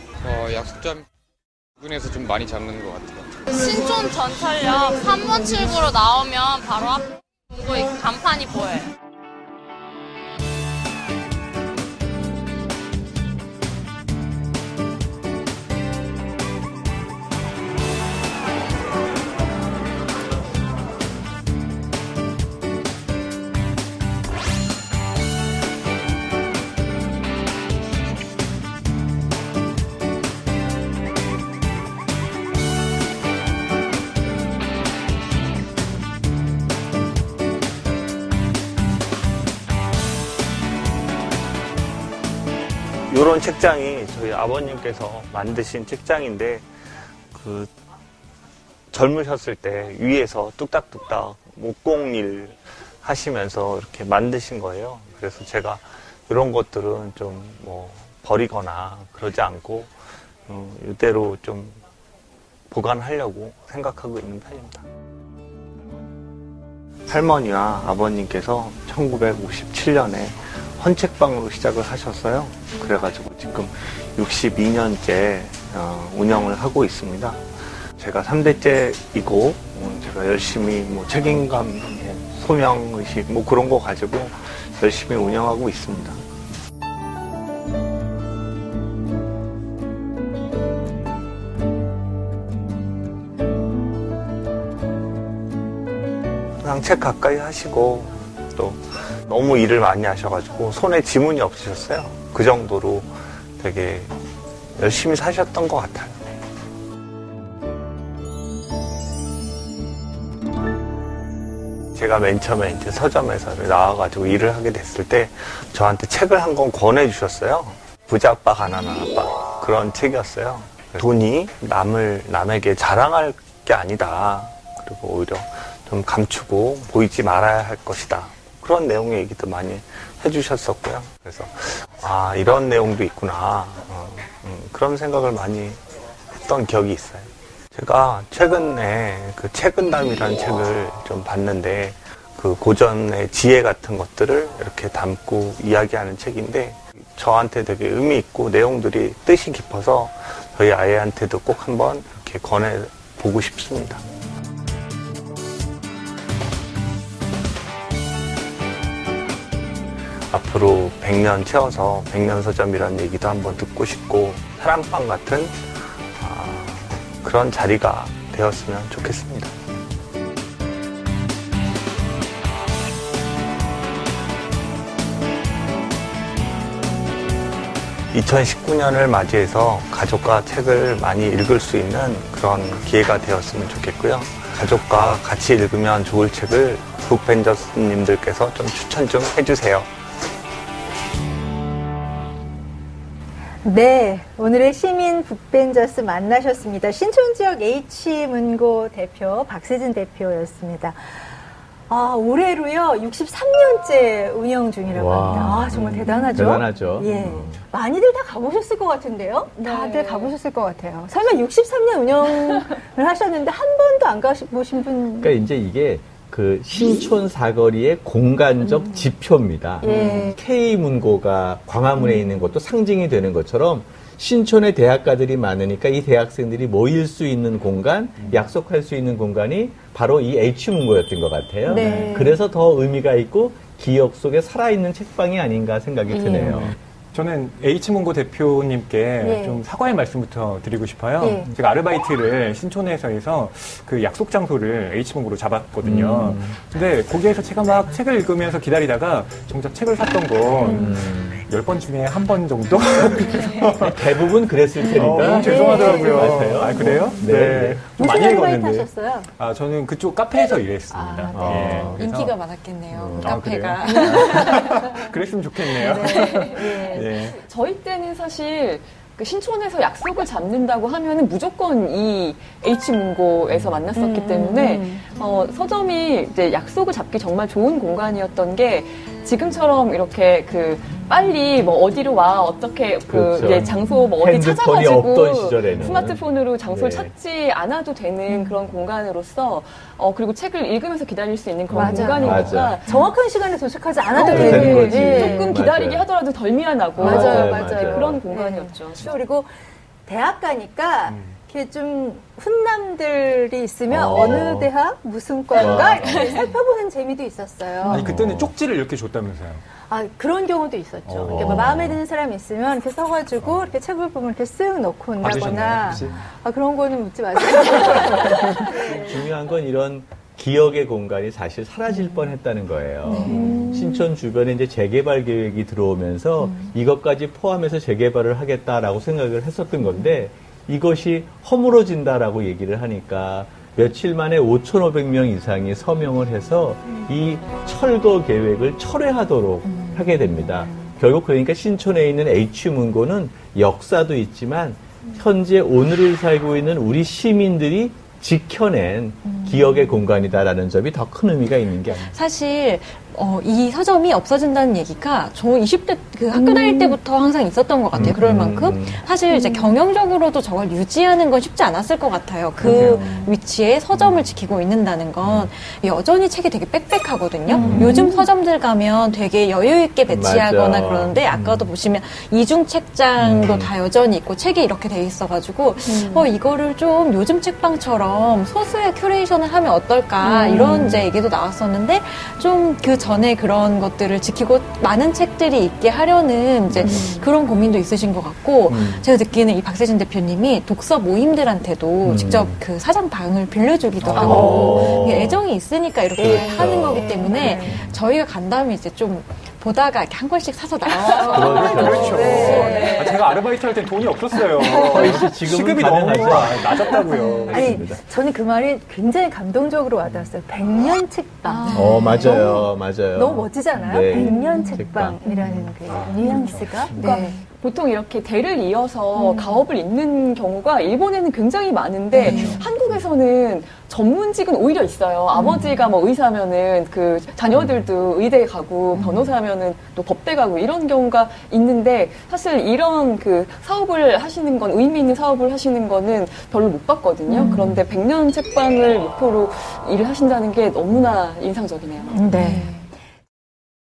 어, 약속점 부분에서 좀 많이 잡는 것 같아요. 신촌 전철역 3번 출구로 나오면 바로 앞 문고 간판이 보여요. 이런 책장이 저희 아버님께서 만드신 책장인데 그 젊으셨을 때 위에서 뚝딱뚝딱 목공일 하시면서 이렇게 만드신 거예요. 그래서 제가 이런 것들은 좀 뭐 버리거나 그러지 않고 어, 이대로 좀 보관하려고 생각하고 있는 편입니다. 할머니와 아버님께서 1957년에 헌책방으로 시작을 하셨어요. 그래가지고 지금 62년째 어, 운영을 하고 있습니다. 제가 3대째이고 음, 제가 열심히 뭐 책임감, 뭐 소명의식 뭐 그런 거 가지고 열심히 운영하고 있습니다. 항상 책 가까이 하시고 또 너무 일을 많이 하셔가지고 손에 지문이 없으셨어요. 그 정도로 되게 열심히 사셨던 것 같아요. 제가 맨 처음에 이제 서점에서 나와가지고 일을 하게 됐을 때 저한테 책을 한 권 권해주셨어요. 부자 아빠 가난한 아빠 그런 책이었어요. 돈이 남을 남에게 자랑할 게 아니다. 그리고 오히려 좀 감추고 보이지 말아야 할 것이다. 그런 내용의 얘기도 많이 해주셨었고요. 그래서 아 이런 내용도 있구나 어, 음, 그런 생각을 많이 했던 기억이 있어요. 제가 최근에 그 최근담이라는 책을 좀 봤는데 그 고전의 지혜 같은 것들을 이렇게 담고 이야기하는 책인데 저한테 되게 의미 있고 내용들이 뜻이 깊어서 저희 아이한테도 꼭 한번 이렇게 권해 보고 싶습니다. 앞으로 100년 채워서 100년 서점이라는 얘기도 한번 듣고 싶고 사랑방 같은 아, 그런 자리가 되었으면 좋겠습니다. (2019년을) 맞이해서 가족과 책을 많이 읽을 수 있는 그런 기회가 되었으면 좋겠고요 가족과 같이 읽으면 좋을 책을 북벤저스님들께서 좀 추천 좀 해주세요. 네, 오늘의 시민 북벤저스 만나셨습니다. 신촌 지역 H문고 대표 박세진 대표였습니다. 아, 올해로요, 63년째 운영 중이라고 와. 합니다. 아, 정말 대단하죠? 대단하죠. 예. 많이들 다 가보셨을 것 같은데요? 다들 네. 가보셨을 것 같아요. 설마 63년 운영을 하셨는데 한 번도 안 가보신 분? 그러니까 이제 이게 그 신촌 사거리의 공간적 지표입니다. 예. K문고가 광화문에 있는 것도 상징이 되는 것처럼 신촌에 대학가들이 많으니까 이 대학생들이 모일 수 있는 공간, 약속할 수 있는 공간이 바로 이 H문고였던 것 같아요. 네. 그래서 더 의미가 있고 기억 속에 살아있는 책방이 아닌가 생각이 예. 드네요. 저는 H문고 대표님께 예. 좀 사과의 말씀부터 드리고 싶어요. 예. 제가 아르바이트를 신촌에서 해서 그 약속 장소를 H문고로 잡았거든요. 음. 근데 거기에서 제가 막 책을 읽으면서 기다리다가 정작 책을 샀던 건 음. 열 번 중에 한 번 정도? 대부분 그랬을 테니까. 어, 너무 죄송하더라고요. 마세요. 아, 그래요? 네. 네. 좀 무슨 많이 읽었는데. 하셨어요? 아, 저는 그쪽 카페에서 일했습니다. 아, 네. 예, 그래서 인기가 많았겠네요. 그 아, 카페가. 그랬으면 좋겠네요. 네. 예. 저희 때는 사실 그 신촌에서 약속을 잡는다고 하면은 무조건 이 H문고에서 만났었기 음, 때문에 음. 어, 서점이 이제 약속을 잡기 정말 좋은 공간이었던 게 지금처럼 이렇게 그 빨리 뭐 어디로 와 어떻게 그 그렇죠. 이제 장소 뭐 어디 찾아가지고. 스마트폰으로 장소를 네. 찾지 않아도 되는 그런 공간으로서 어 그리고 책을 읽으면서 기다릴 수 있는 그런 맞아요. 공간이니까 맞아. 정확한 시간에 도착하지 않아도 어, 되는 되는 거지. 네. 기다리게 하더라도 덜 미안하고 맞아요, 맞아요, 맞아요. 그런 공간이었죠. 또 그리고 대학 가니까 음. 이렇게 좀 훈남들이 있으면 어. 어. 느 대학 무슨 과인가 와. 이렇게 살펴보는 재미도 있었어요. 아니 그때는 쪽지를 이렇게 줬다면서요. 아 그런 경우도 있었죠. 어. 이렇게 뭐 마음에 드는 사람이 있으면 이렇게 써가지고 이렇게 책을 보면 이렇게 쓱 넣고 온다거나? 아 그런 거는 묻지 마세요. 중요한 건 이런 기억의 공간이 사실 사라질 뻔했다는 거예요. 신촌 주변에 이제 재개발 계획이 들어오면서 이것까지 포함해서 재개발을 하겠다라고 생각을 했었던 건데 이것이 허물어진다라고 얘기를 하니까 며칠 만에 5,500명 이상이 서명을 해서 이 철거 계획을 철회하도록 하게 됩니다. 결국 그러니까 신촌에 있는 H문고는 역사도 있지만 현재 오늘을 살고 있는 우리 시민들이 지켜낸 기억의 공간이다라는 점이 더 큰 의미가 있는 게 아닙니까? 사실 어, 이 서점이 없어진다는 얘기가 저 20대 그 학교 다닐 때부터 항상 있었던 것 같아요. 그럴 음. 만큼. 사실 이제 경영적으로도 저걸 유지하는 건 쉽지 않았을 것 같아요. 그 위치에 서점을 지키고 있는다는 건. 여전히 책이 되게 빽빽하거든요. 요즘 서점들 가면 되게 여유 있게 배치하거나 맞아. 그러는데 아까도 보시면 이중 책장도 다 여전히 있고 책이 이렇게 돼 있어가지고 어 이거를 좀 요즘 책방처럼 소수의 큐레이션을 하면 어떨까 이런 이제 얘기도 나왔었는데 좀그 전에 그런 것들을 지키고 많은 책들이 있게 하려는 이제 그런 고민도 있으신 것 같고 음. 제가 느끼는 이 박세진 대표님이 독서 모임들한테도 음. 직접 그 사장 방을 빌려주기도 오. 하고 애정이 있으니까 이렇게 그렇죠. 하는 거기 때문에 저희가 간다면 이제 좀 보다가 이렇게 한 권씩 사서 나와서 그렇죠. 그렇죠. 아, 제가 아르바이트 할 땐 돈이 없었어요. 어, 지금은 시급이 가능하죠. 너무 낮았다고요. 아니. 저는 그 말이 굉장히 감동적으로 와닿았어요. 백년 책방. 어, 맞아요. 맞아요. 너무 멋지잖아요. 네. 백년 책방. 책방이라는 그 뉘앙스가. 그러니까 네. 보통 이렇게 대를 이어서 가업을 잇는 경우가 일본에는 굉장히 많은데 한국에서는 전문직은 오히려 있어요. 아버지가 뭐 의사면은 그 자녀들도 의대 가고 변호사면은 또 법대 가고 이런 경우가 있는데 사실 이런 그 사업을 하시는 건 의미 있는 사업을 하시는 거는 별로 못 봤거든요. 그런데 백년 책방을 목표로 일을 하신다는 게 너무나 인상적이네요. 네.